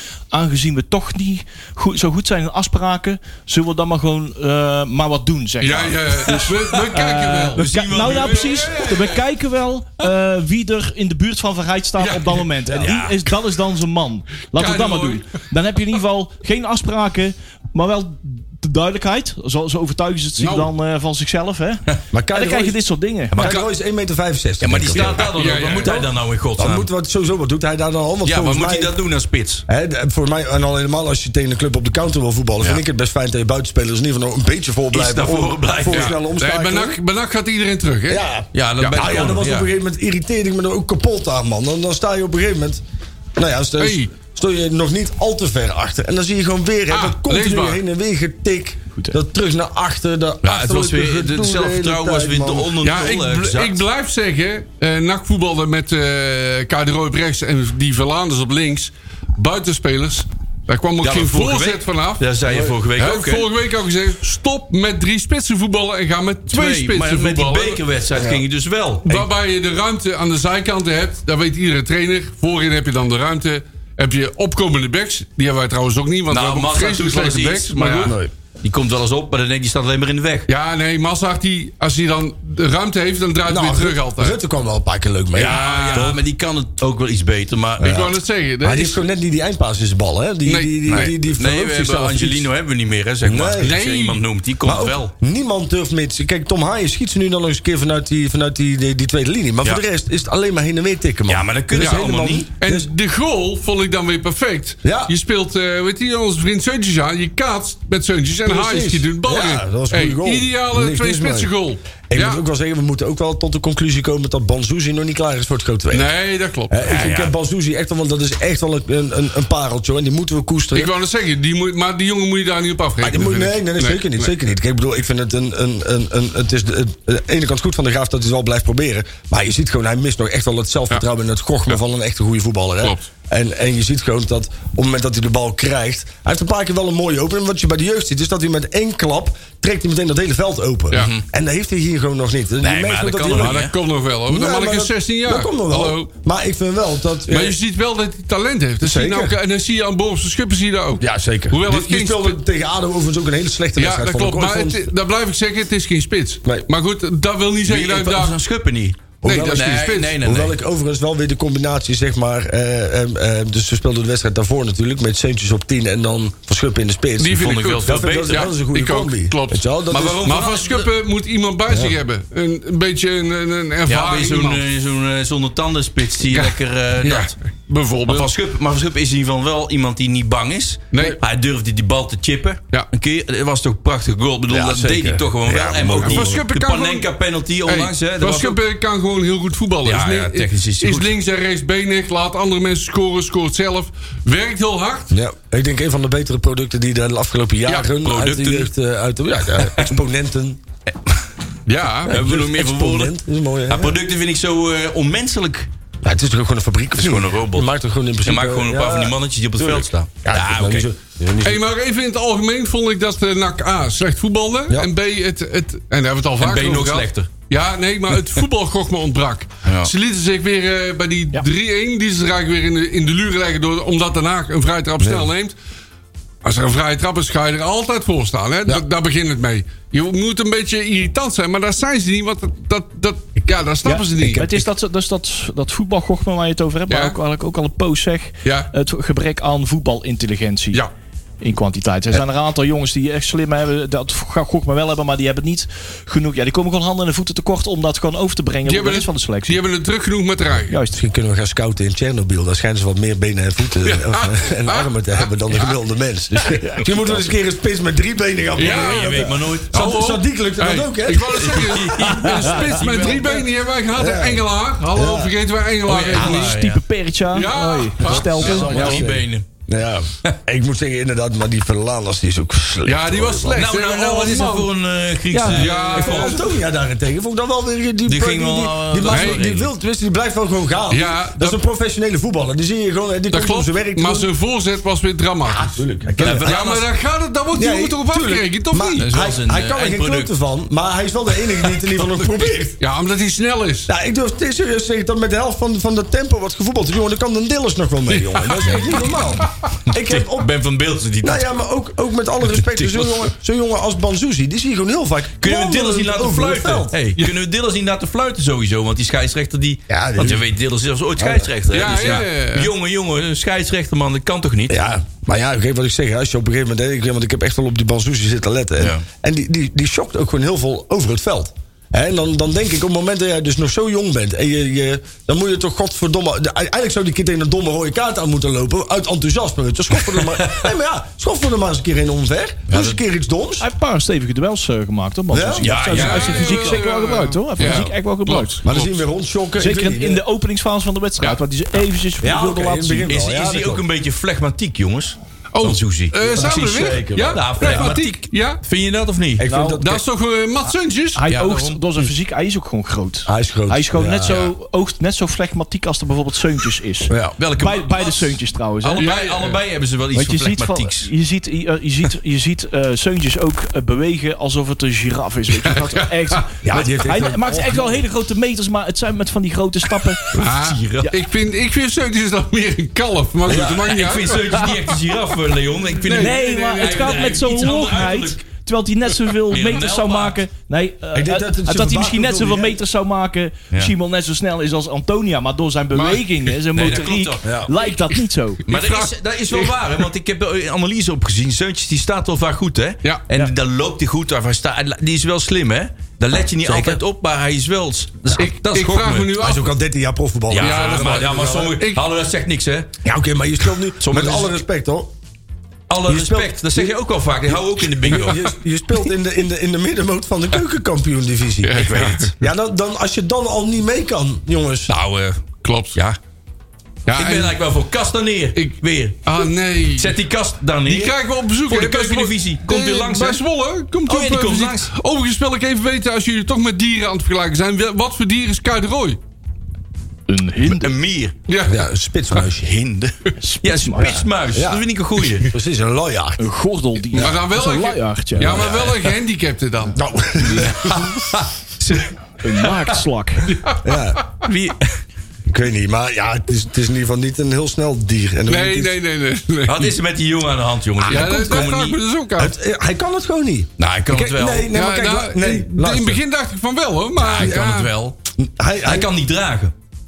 aangezien we toch niet goed, zo goed zijn in afspraken, zullen we dan maar gewoon eh, maar wat doen, zeg Ja, maar. ja, dus we, we kijken Eh, wel. we zien ki- wel nou wie ja, we- precies. We kijken wel eh, wie er in de buurt van Verheid staat Ja. op dat moment. En die is, dat is dan zijn man. Laten we dat maar Keidooi. doen. Dan heb je in ieder geval geen afspraken, maar wel de duidelijkheid. Zo, zo overtuigen ze het Nou. zich dan eh, van zichzelf. Hè? En Maar Kei de dan krijg je Roy- dit soort dingen. Kei de Roy is 1,65 meter. Ja, maar die staat daar dan Ja, op. ja, Wat moet ja. hij dan nou in Dan godsnaam? moet wat, sowieso, wat doet hij daar dan al? Want Ja, wat volgens moet hij mij- dat doen als spits? Hè, d- voor mij, en al helemaal als je tegen een club op de counter wil voetballen, vind ik het best fijn dat je buitenspelers in ieder geval nog een beetje voor blijven. naar voren om- blijven, Voor ja. een snelle Nee, bij omschakeling. NAC- bij NAC Eh, gaat iedereen terug, hè? ja. Ja, dan Ja, ben Ah, je ja, gewoon- dat was ja. op een gegeven moment irriteerde ik me er ook kapot aan, man. Dan, dan sta je op een gegeven moment. Nou ja, stel, Hey. stel je nog niet al te ver achter. En dan zie je gewoon weer hè, Ah, dat continu leesbaar. heen en weer getik. hè. dat terug naar achter. Dat Ja, het was weer, achterlijke de- het gedoe de hele zelfvertrouwen was tijd, weer te man. onder Ja, de ik, tol, bl- eh, gezakt. ik blijf zeggen, eh NAC voetbalde met eh Kai de Roy op rechts en die Verlaanders op links. Buitenspelers. Daar kwam ook Ja, maar geen vorige voorzet week- vanaf. Dat zei je vorige week Heb ook, ik hè? vorige week al gezegd, stop met drie spitsen voetballen en ga met twee, Twee, spitsen maar met die voetballen. bekerwedstrijd ging je dus wel. Waarbij je de ruimte aan de zijkanten hebt, dat weet iedere trainer. Voorin heb je dan de ruimte. Heb je opkomende backs, die hebben wij trouwens ook niet, want Nou, we hebben Massa vreselijk doet wel slechte eens backs. iets, Maar maar goed. ja. Nee. Die komt wel eens op, maar dan denk je, die staat alleen maar in de weg. Ja, nee, Massart, die, als hij dan de ruimte heeft, dan draait hij weer terug altijd. Nou, Rutte kwam wel een paar keer leuk mee. Ja, ja, maar die kan het ook wel iets beter. Maar Ik wou net zeggen. Maar Dat die heeft is, gewoon net niet die eindpaas in zijn bal, hè? Die, Nee, die, die, nee. die, die nee, verhoogt we hebben zichzelf iets. Angelino hebben we niet meer, hè, zeg maar. Nee. Als je Nee. iemand noemt, die komt Maar ook wel. niemand durft meer. te- Kijk, Tom Haaien schiet ze nu dan nog eens een keer vanuit die, vanuit die, die, die tweede linie. Maar Ja. voor de rest is het alleen maar heen en weer tikken, man. Ja, maar dat kunnen Er ze is allemaal helemaal- niet. en dus- de goal vond ik dan weer perfect. Ja. Je speelt, eh weet je, onze vriend Seuntjes aan. Je kaatst met Seuntjes en Precies. Haaiers, die doet bal Ja, in. dat was een goede goal. Ideale Niks twee mis mee. spitsen goal. Ik Ja. moet ook wel zeggen, we moeten ook wel tot de conclusie komen dat Banzuzi nog niet klaar is voor het grote werk. Nee, dat klopt. Hè, Eh, ik, ik heb Banzuzi echt wel, want dat is echt wel een, een, een pareltje. hoor, En die moeten we koesteren. Ik wou net zeggen, die moet, maar die jongen moet je daar niet op Maar afgeven. Ah, die moet- nee, nee, nee, zeker niet. Zeker niet. Kijk, ik bedoel, ik vind het een. een, een, een het is de, het- aan de ene kant goed van de graaf dat hij het wel blijft proberen. Maar je ziet gewoon, hij mist nog echt wel het zelfvertrouwen en het gochme van een echte goede voetballer. Hè? Klopt. En, en je ziet gewoon dat op het moment dat hij de bal krijgt. Hij heeft een paar keer wel een mooie opening. Wat je bij de jeugd ziet, is dat hij met één klap. trekt hij meteen dat hele veld open. Mhm. Ja. En dat heeft hij hier gewoon nog niet. Dus Nee, maar dat kan Maar niet, hè? Ah, dat komt nog wel. Hoor. Dan ben ik in 16 jaar. Dat komt nog wel. Hallo. Maar ik vind wel dat. Maar eh, je ziet wel dat hij talent heeft. Dat zie je Zeker. nou, en dan zie je aan Boris van Schuppen zie je dat ook. ja, zeker. Hoewel Je- het je geen speelde tegen ADO overigens ook een hele slechte Ja, wedstrijd. dat vond ik, klopt. Maar hoor. Ik het, vond- dat blijf ik zeggen, het is geen spits. Nee. Maar goed, dat wil niet zeggen dat hij daar... Dan schuppen niet. Nee, Hoewel dat is geen Nee, nee, spits. nee. Hoewel nee. ik overigens wel weer de combinatie, zeg maar. eh, ehm, ehm, dus we speelden de wedstrijd daarvoor natuurlijk. Met Seuntjes op 10 en dan Van Schuppen in de spits. Die vind vond ik ik wel goed. veel dat, vind ik- beter. dat is een goede ik ook. combi. Klopt. Weet je wel, dat Maar is- waarom- Maar Van Schuppen moet iemand bij zich hebben. Een, een beetje een, een, een Ja, weer ervaring zo'n iemand. eh, zo'n eh, zonder tandenspits die Ja. lekker eh, Ja, dat. Maar bijvoorbeeld. Van Schuppen, maar Van Schuppen is in ieder geval wel iemand die niet bang is. Nee. Hij durfde die bal te chippen. Ja. Een keer, het was toch een prachtig goal. Ik bedoel, Ja, dat zeker. deed hij toch gewoon wel. En ook Van die, Schuppen de kan gewoon- Panenka penalty Hey, onlangs. hè, dat Van was ook- Schuppen kan gewoon heel goed voetballen. Ja, is, ja, technisch is hij goed. links en rechts benig. Laat andere mensen scoren. Scoort zelf. Werkt heel hard. Ja, ik denk een van de betere producten die de afgelopen jaren uit de producten. jeugd, eh, uit de, ja, de exponenten. Ja. Hebben we nog meer voor woorden? Exponent, dat is mooi, hè? Ja, producten vind ik zo eh, onmenselijk. Ja, het is toch ook gewoon een fabriek? Het is gewoon een robot. Je maakt er gewoon in Je principe... maakt gewoon een paar ja, van die mannetjes die op het veld staan. Ja, dat is nou niet zo- dat is niet zo- Hey, maar even in het algemeen vond ik dat eh, NAC A slecht voetbalde. Ja. En B, het, het, en daar hebben we het al vaker B over nog gehad. slechter. Ja, nee, maar het voetbalgochme ontbrak. Ja. Ze lieten zich weer eh, bij die Ja. 3-1, die ze er eigenlijk weer in de, in de luren leggen... Door, omdat Den Haag een vrije trap snel neemt. Als er een vrije trap is, ga je er altijd voor staan. Hè? Da- daar begint het mee. Je moet een beetje irritant zijn, maar daar zijn ze niet. Want dat, dat, dat, ja, daar snappen ze niet. Maar het is dat, dus dat, is dat, dat voetbalgochme waar je het over hebt, Ja. maar ook, waar ik ook al een poos zeg. Ja. Het gebrek aan voetbalintelligentie. ja. In kwantiteit. Er zijn er een aantal jongens die echt slim hebben. Dat ga gochme wel hebben, maar die hebben niet genoeg. Ja, die komen gewoon handen en voeten tekort om dat gewoon over te brengen. Die op de hebben, rest het, van de die selectie. hebben het druk genoeg met rijden. Juist. Misschien kunnen we gaan scouten in Tsjernobyl. Daar schijnen ze wat meer benen en voeten eh, en- en armen te hebben dan de gemiddelde mens. Dus misschien moeten we eens een keer een spits met drie benen gaan Ja, proberen. Je weet Oh, maar nooit. Zad- Hallo? Sadiq lukte Hey, dat ook, hè? Ik wou het zeggen, een spits met drie benen die hebben wij gehad. hè? Engelaar. Hallo, vergeten wij Engelaar even niet. Type Peritja. Ja. Hoi. Ja. Stelten. Allemaal drie benen. Nou Ja, ik moet zeggen inderdaad, maar die Verlalas die is ook slecht. Ja, die was slecht. Nou, hè? nou, nou, wat is dat Man. voor een eh, Griekse... Ja. Ja, Ik vond- Maar Antonia daarentegen vond ik dan wel weer... Die, Die ging die, wel, die, eh, die, dat maakt- is wel die redelijk. wil, tenminste, die blijft wel gewoon gaan. Ja, dat, dat- is een professionele voetballer. Die zie je gewoon, hè, die Dat komt om zijn werk klopt, te maar doen. zijn voorzet was weer dramatisch. Ja, Ja, Ja, maar daar gaat het, daar wordt die Nee, jongen toch op tuurlijk. afgerekend, toch maar niet? wel hij, zijn, hij eh, kan er geen eindproduct. klote van, maar hij is wel de enige die het in ieder geval nog probeert. Ja, omdat hij snel is. Nou, ik durf dit serieus te zeggen dat met de helft van, van dat tempo wat gevoetbald is, jongen, dan kan de Dillers nog wel mee, jongen. Dat is echt niet normaal. Ik heb op. Ben van Beelden die... Nou ja, maar ook, ook met alle respect, zo'n jongen, zo'n jongen als Banzuzi, die zie je gewoon heel vaak. Kunnen we Dillers niet wandelend laten over het fluiten? veld. Hey, Kunnen we Dillers niet laten fluiten sowieso? Want die scheidsrechter die... Ja, die- want je weet, Dillers is ooit scheidsrechter. hè? Ja, Dus ja, ja, ja. Jongen, jongen, een scheidsrechter man, dat kan toch niet? Ja, maar ja, ik weet wat ik zeg, als je op een gegeven moment. ik- Want ik heb echt wel op die Banzuzi zitten letten. En, Ja. en die, die, die shockt ook gewoon heel veel over het veld. Hè, En dan, dan denk ik, op het moment dat jij dus nog zo jong bent. En je, je, dan moet je toch godverdomme. de- Eigenlijk zou die kind tegen een domme rode kaart aan moeten lopen. Uit enthousiasme. Weet je. Schoffel er maar, nee, maar ja, schoffel er maar eens een keer in omver. Doe eens een keer iets doms. Hij heeft een paar stevige duels eh, gemaakt hoor. Ja? Ja? Ja, Ja, ja, ja, hij heeft zijn ja, fysiek ja, zeker wel ja. gebruikt hoor. Hij heeft Ja. fysiek echt wel gebruikt. Maar dan zien we weer rondschokken. Zeker in, in de openingsfase van de wedstrijd, Ja. waar hij ze eventjes Ja, wilde oké, in laten het zien. begin. Is, wel, ja, is dat hij ook klopt. een beetje flegmatiek, jongens? dan Suzy. Eh, samen Precies. weer? Zeker. Ja? Nou, Pragmatiek. Ja? Vind je dat of niet? Ik Nou, vind Dat is toch eh Mats Suntjes? Hij Ja, oogt daarom. door zijn fysiek, hij is ook gewoon groot. Hij is groot. Hij is gewoon Ja. net zo, oogt net zo flegmatiek als er bijvoorbeeld Seuntjes is. Ja. Welke Bij, beide Mats? Seuntjes trouwens. Hè? Allebei, Ja, ja. allebei hebben ze wel iets Want je van ziet, van- flegmatieks. je ziet, je, je ziet, je ziet eh, Seuntjes ook eh, bewegen alsof het een giraf is. Weet je. Dat is echt, Ja, die heeft echt hij een- maakt echt wel hele grote meters, maar het zijn met van die grote stappen. Ah, giraf. ik vind, ik vind Suntjes dan meer een kalf. Maar goed, dat maakt niet Ik uit. vind Seuntjes niet echt een giraf, eh, Leon. Ik vind Nee. hem- Nee, maar het hij- gaat hij met heeft iets zo'n ander logheid. uiterlijk. Terwijl hij net zoveel Meer een meters zou nijlpaard. maken. Nee, eh, denk eh, dat het je dat, hij verbaast misschien hoe net zoveel veel die- meters zou maken. Simon net zo snel is als Antonia. Maar door zijn bewegingen, zijn Nee, dat motoriek, klopt wel. Ja. lijkt dat niet zo. Maar dat is, dat is wel waar, hè? want ik heb een analyse opgezien. Seuntjes die staat wel vaak goed, hè? Ja. En dan loopt hij goed. Waar hij staat. Die is wel slim, hè? Daar let je niet altijd op, maar hij is wel... Dat is, dat is ik gok vraag me nu Hij af. is ook al 13 jaar profvoetbal. Ja, Ja, dat is maar, waar. ja, maar sommige... Ik- Hallo, dat zegt niks, hè? Ja, oké, maar je speelt nu... Sommige- met alle respect, hoor. Alle Je speelt- respect, dat zeg je ook al vaak. Ik hou ook in de bingo. Je, je speelt in de, in, de, in de middenmoot van de keukenkampioen-divisie. Ik weet het. Ja, dan, dan, als je dan al niet mee kan, jongens. Nou, eh, klopt. Ja. ja Ik ben en- eigenlijk wel voor kast dan neer. Ik- Weer. Ah, nee. Zet die kast dan neer. Die krijgen we op bezoek. Voor de hè, bij keukendivisie. Zwolle. Komt u Eh, langs, hè? Bij Zwolle. Komt u Oh, ja, die op, eh, komt bezoek. langs. Overigens wil ik even weten, als jullie toch met dieren aan het vergelijken zijn. wel- Wat voor dier is Kuit de Rooi? Een hinder. Een mier. Ja. Ja, een spitsmuisje. Ah, Hinde. Ja, spitsmuis. Ja. Dat vind ik een goeie. Precies, een looiaard. Een gordel die. Maar dan dat is wel een een ge- luiaard, ja. Ja, maar wel een gehandicapte dan. Nou, Een naaktslak. ja, Wie... ik weet niet, maar ja, het is, het is in ieder geval niet een heel snel dier. En dan moet Nee, iets- nee, nee, nee. nee. Wat is er met die jongen aan de hand, jongens? Ja, dat, dat komen vraag ik me niet. dus ook uit. Het- eh, hij kan het gewoon niet. Nou, ik kan het wel. Nee, nee, maar kijk, Ja, la- nou, nee, in, in luister. het begin dacht ik van wel hoor, maar Hij kan ja. het wel. Hij, hij, Hij kan niet dragen.